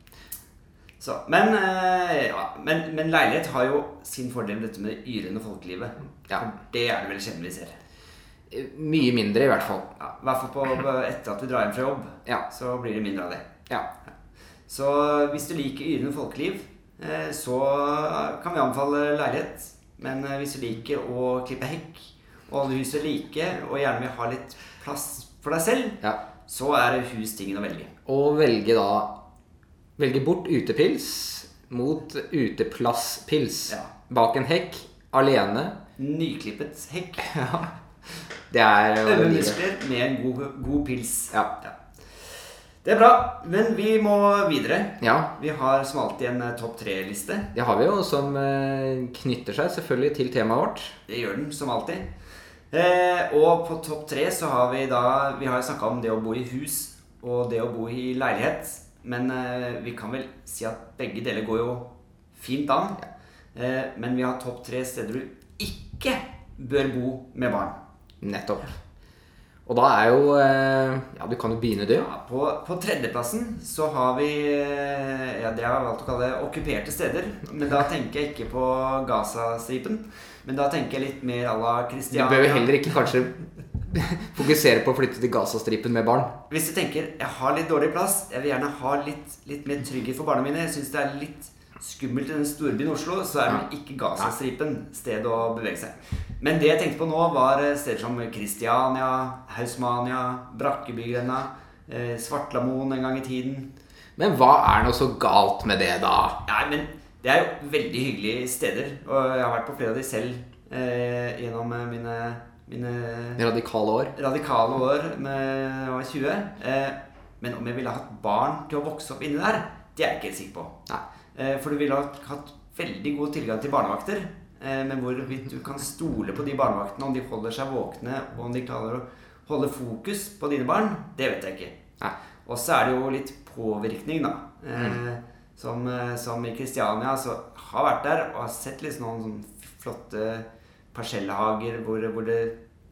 Så, men, eh, ja, men, men leilighet har jo sin fordel med dette med det yrende folkelivet. Ja. For det er det vel sjelden vi ser. Eh, Mye mindre, i hvert fall. Ja, I hvert fall på, etter at du drar hjem fra jobb, Ja. så blir det mindre av det. Ja. Så hvis du liker yrende folkeliv, eh, så kan vi anbefale leilighet. Men eh, hvis du liker å klippe hekk, og holde huset like, og gjerne vil ha litt plass for deg selv, ja. så er hus tingen å velge. Og velge da Velge bort utepils mot uteplasspils. Ja. Bak en hekk, alene. Nyklippet hekk, Ja. Det er jo øve livet. muskler med en god, god pils. Ja. Ja. Det er bra, men vi må videre. Ja, Vi har som alltid en eh, topp tre-liste. det har vi jo, som eh, knytter seg selvfølgelig til temaet vårt. Det gjør den, som alltid. Eh, og på topp tre så har vi da Vi har snakka om det å bo i hus og det å bo i leilighet. Men eh, vi kan vel si at begge deler går jo fint an. Eh, men vi har topp tre steder du ikke bør bo med barn. Nettopp. Og da er jo eh, Ja, du kan jo begynne, du. Ja, på, på tredjeplassen så har vi eh, ja, det jeg har valgt å kalle okkuperte steder. Men da tenker jeg ikke på Gazastripen. Men da tenker jeg litt mer à la Du Kristiania. bør jo heller ikke kanskje fokusere på å flytte til Gazastripen med barn. Hvis du tenker jeg har litt dårlig plass, jeg vil gjerne ha litt, litt mer trygghet for barna mine, jeg syns det er litt skummelt i den storbyen Oslo, så er vel ikke Gazastripen stedet å bevege seg. Men det jeg tenkte på nå, var eh, steder som Kristiania, Hausmania, Brakkebygrenda, eh, Svartlamoen en gang i tiden. Men hva er nå så galt med det, da? Nei, men det er jo veldig hyggelige steder, og jeg har vært på flere av de selv eh, gjennom eh, mine, mine Radikale år? radikale år med jeg var 20. Eh, men om jeg ville hatt barn til å vokse opp inni der, det er jeg ikke helt sikker på. Nei. Eh, for du ville ha hatt veldig god tilgang til barnevakter. Eh, men hvorvidt du kan stole på de barnevaktene, om de holder seg våkne, og om de klarer å holde fokus på dine barn, det vet jeg ikke. Nei. Og så er det jo litt påvirkning, da. Eh, som, eh, som i Kristiania, så har vært der og har sett litt noen sånne flotte parsellhager hvor, hvor det